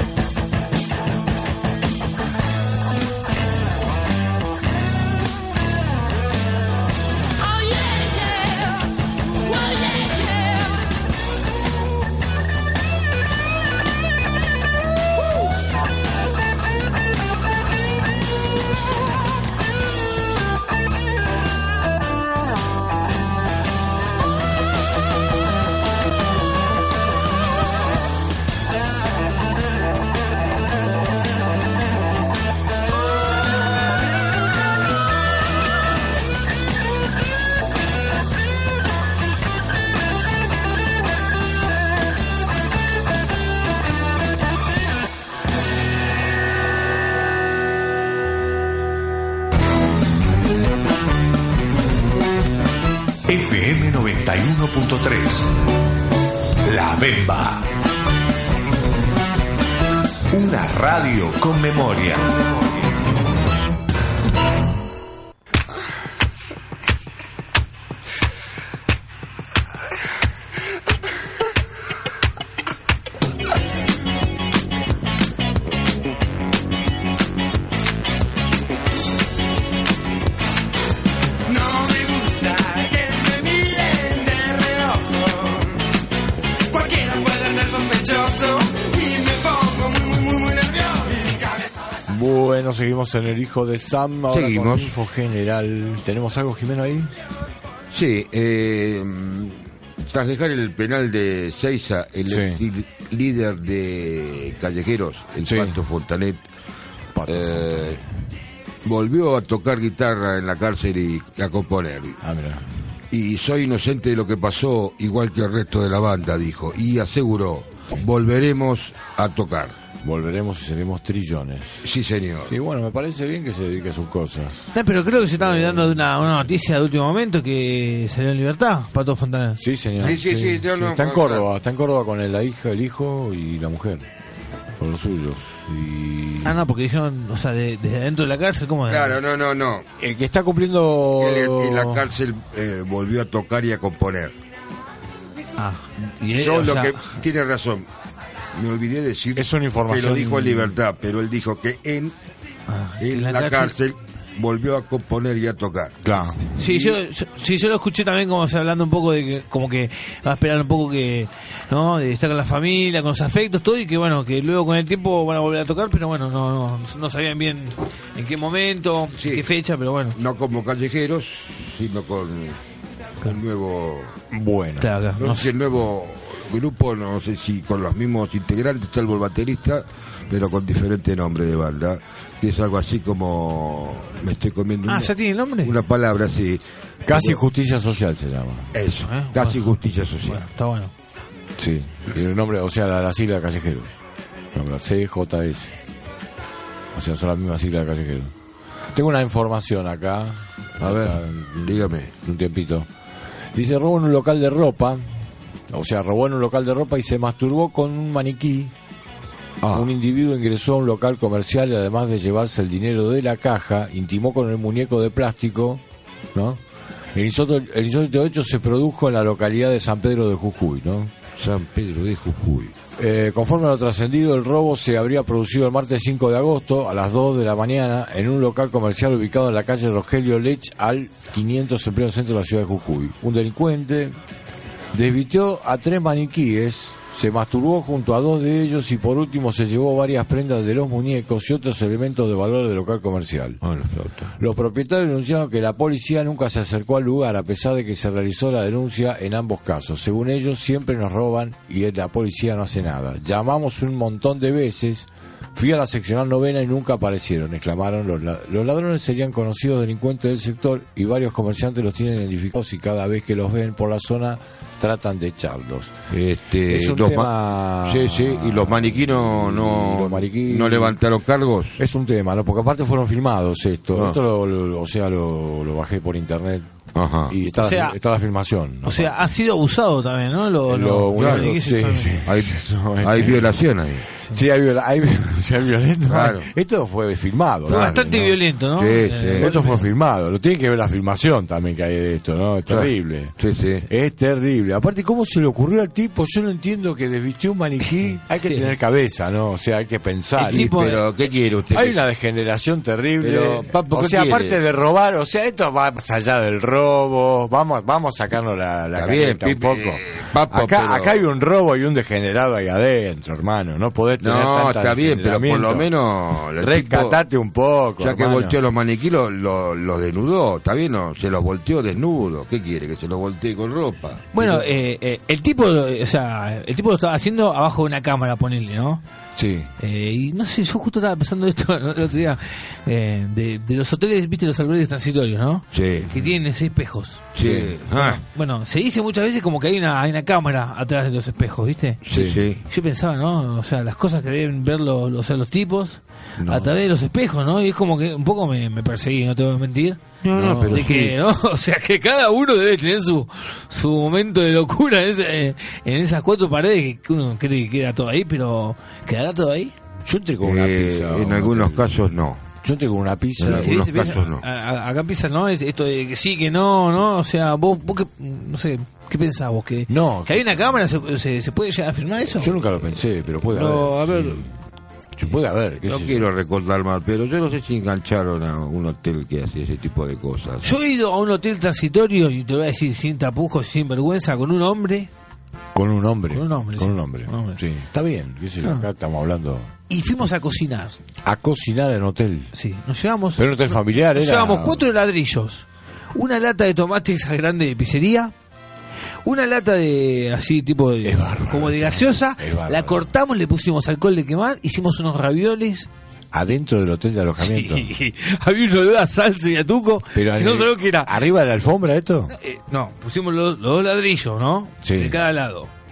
Oh yeah, yeah, oh yeah, yeah. FM 91.3. La Bemba. Una radio con memoria. No me gusta que me miren de reojo. Cualquiera puede ser sospechoso y me pongo muy, muy, muy, muy nervioso. Y mi cabeza Bueno, seguimos en el hijo de Sam. Ahora Seguimos. con info general. ¿Tenemos algo, Jimeno, ahí? Sí, eh, tras dejar el penal de Seiza, el Sí. ex li- líder de Callejeros, el Sí. Pato Fontanet, Pato eh, volvió a tocar guitarra en la cárcel y a componer. Ah, mira. Y soy inocente de lo que pasó, igual que el resto de la banda, dijo. Y aseguró, volveremos a tocar. Volveremos y seremos trillones. Sí, señor. Sí, bueno, me parece bien que se dedique a sus cosas. No, Eh, pero creo que se están olvidando de una, una noticia de último momento que salió en libertad, Pato Fontana. Sí, señor. Sí, sí, sí, yo no- Está en Córdoba, está en Córdoba con el- la hija, el hijo y la mujer. Con los suyos. Y... Ah, no, porque dijeron, o sea, de- desde adentro de la cárcel, ¿cómo era? Claro, no, no, no. El que está cumpliendo... Él en Oh. la cárcel eh, volvió a tocar y a componer. Ah, y Eh, él, Yo o lo sea, que tiene razón. Me olvidé decir Es una información- que lo dijo en libertad, pero él dijo que en, ah, en la, cárcel... volvió a componer y a tocar. Claro. Sí, yo, yo- sí, yo lo escuché también como se hablando un poco de que, como que va a esperar un poco que, ¿no? De estar con la familia, con los afectos, todo, y que bueno, que luego con el tiempo van a volver a tocar, pero bueno, no, no, no sabían bien en qué momento, Sí. qué fecha, pero bueno. No como callejeros, sino con el nuevo, Bueno. Claro, claro, no no sé, el nuevo grupo, no sé si con los mismos integrantes, salvo el baterista, pero con diferente nombre de banda, que es algo así como me estoy comiendo Ah, una, ¿ya tiene el nombre? una palabra así. Casi justicia social se llama. Eso, Ah, casi justicia social. Bueno, está bueno. Sí. Y el nombre, o sea, la, la sigla de callejeros. Nombre CJS. O sea, son las mismas siglas de callejeros. Tengo una información acá. A ver, Acá, dígame. de un tiempito. Dice, robó en un local de ropa. O sea, robó en un local de ropa y se masturbó con un maniquí. Ah. Un individuo ingresó a un local comercial y además de llevarse el dinero de la caja, intimó con el muñeco de plástico, ¿no? El insólito, el insólito hecho se produjo en la localidad de San Pedro de Jujuy, ¿no? San Pedro de Jujuy. Eh, conforme a lo trascendido, el robo se habría producido el martes 5 de agosto a las 2 de la mañana en un local comercial ubicado en la calle Rogelio Lech al 500 en pleno centro de la ciudad de Jujuy. Un delincuente desvitió a tres maniquíes, se masturbó junto a dos de ellos y por último se llevó varias prendas de los muñecos y otros elementos de valor del local comercial. Ah, la flauta. Los propietarios denunciaron que la policía nunca se acercó al lugar a pesar de que se realizó la denuncia en ambos casos. Según ellos, siempre nos roban y la policía no hace nada. Llamamos un montón de veces, Fui a la seccional novena y nunca aparecieron, exclamaron los, la- los ladrones serían conocidos delincuentes del sector y varios comerciantes los tienen identificados y cada vez que los ven por la zona tratan de echarlos. Este, Es un los tema- ma- Sí, sí, y los maniquinos no, Los maniquí- no levantaron cargos. Es un tema, ¿no? Porque aparte fueron filmados esto. Ah. Esto lo, lo- o sea, lo, lo bajé por internet Ajá. y está, O sea- está la filmación. ¿no? O sea, ha sido abusado también, ¿no? Eh, Lo, Lo- lo- claro, ¿qué sí, sé yo? sí. Hay, No, es hay que- violación ahí. Sí, hay, viola- hay violencia violento. Claro. Esto fue filmado. Fue ¿no? bastante ¿no? violento, ¿no? Sí, Eh, sí. Esto fue filmado. Lo tiene que ver la filmación también que hay de esto, ¿no? Es terrible. Sí, sí. Es terrible. Aparte, ¿cómo se le ocurrió al tipo? Yo no entiendo que desvistió un maniquí. Hay que tener cabeza, ¿no? O sea, hay que pensar. El tipo- Y, Ah, pero, ¿qué quiere usted? Hay una degeneración terrible. Pero, Papo, o ¿qué sea, quiere? aparte de robar, o sea, esto va más allá del robo. Vamos, vamos a sacarnos la, la Está bien, careta un Pipe, poco. eh, Papo, acá, pero- acá hay un robo y un degenerado ahí adentro, hermano. No podés tener No, tanta está bien, pero por lo degeneramiento. menos... el tipo, Rescatate un poco. Ya que hermano. volteó los maniquíes, los lo desnudó, está bien, no, se los volteó desnudo. ¿Qué quiere? Que se los voltee con ropa. Bueno, eh, eh, el tipo, o sea, el tipo lo estaba haciendo abajo de una cámara, ponerle, ¿no? Sí. Eh, y no sé, yo justo estaba pensando esto el otro día, eh, de, de los hoteles, viste, los albergues transitorios, ¿no? Sí, Que tienen ese espejos. sí. Ah, Bueno, se dice muchas veces como que hay una, hay una cámara atrás de los espejos, ¿viste? sí, sí. Yo pensaba, ¿no? O sea, las cosas que deben ver los, o sea, los tipos a través de los espejos, ¿no? Y es como que un poco me, me perseguí, no te voy a mentir. No, no, pero de que, ¿no? O sea, que cada uno debe tener su, su momento de locura en, ese- en esas cuatro paredes que uno cree que queda todo ahí, pero ¿quedará todo ahí? Yo entré con una Eh, pizza. en ¿no? algunos casos no. Yo entré con una pizza. En algunos ¿Viste? casos no. A- a- acá empieza, ¿no? Es- Esto de que sí, que no, ¿no? O sea, vos, vos que, no sé, ¿qué pensás vos? ¿Que, No. que hay una cámara? ¿Se, se, se puede llegar a firmar eso? Yo nunca lo pensé, pero puede No, haber. a ver. sí. Puede haber. qué No sé yo. quiero recordar más, pero yo no sé si engancharon a un hotel que hacía ese tipo de cosas. Yo he ido a un hotel transitorio y te voy a decir sin tapujos, sin vergüenza, con un hombre. Con un hombre. Con un hombre, Con sí. un hombre. Un hombre. Sí. Está bien. qué Ah. sé yo, Acá estamos hablando. Y fuimos a cocinar. A cocinar en hotel. Sí, nos llevamos. Pero un hotel familiar, nos era. llevamos cuatro ladrillos. Una lata de tomate esa grande de pizzería. Una lata de así tipo de, Es bárbaro, como de gaseosa. es bárbaro. La cortamos, le pusimos alcohol de quemar, hicimos unos ravioles. Adentro del hotel de alojamiento. Sí, había un olor a salsa y a tuco. Pero que no eh, sabía qué era. ¿Arriba de la alfombra esto? Eh, no, pusimos los, los dos ladrillos, ¿no? Sí. De cada lado.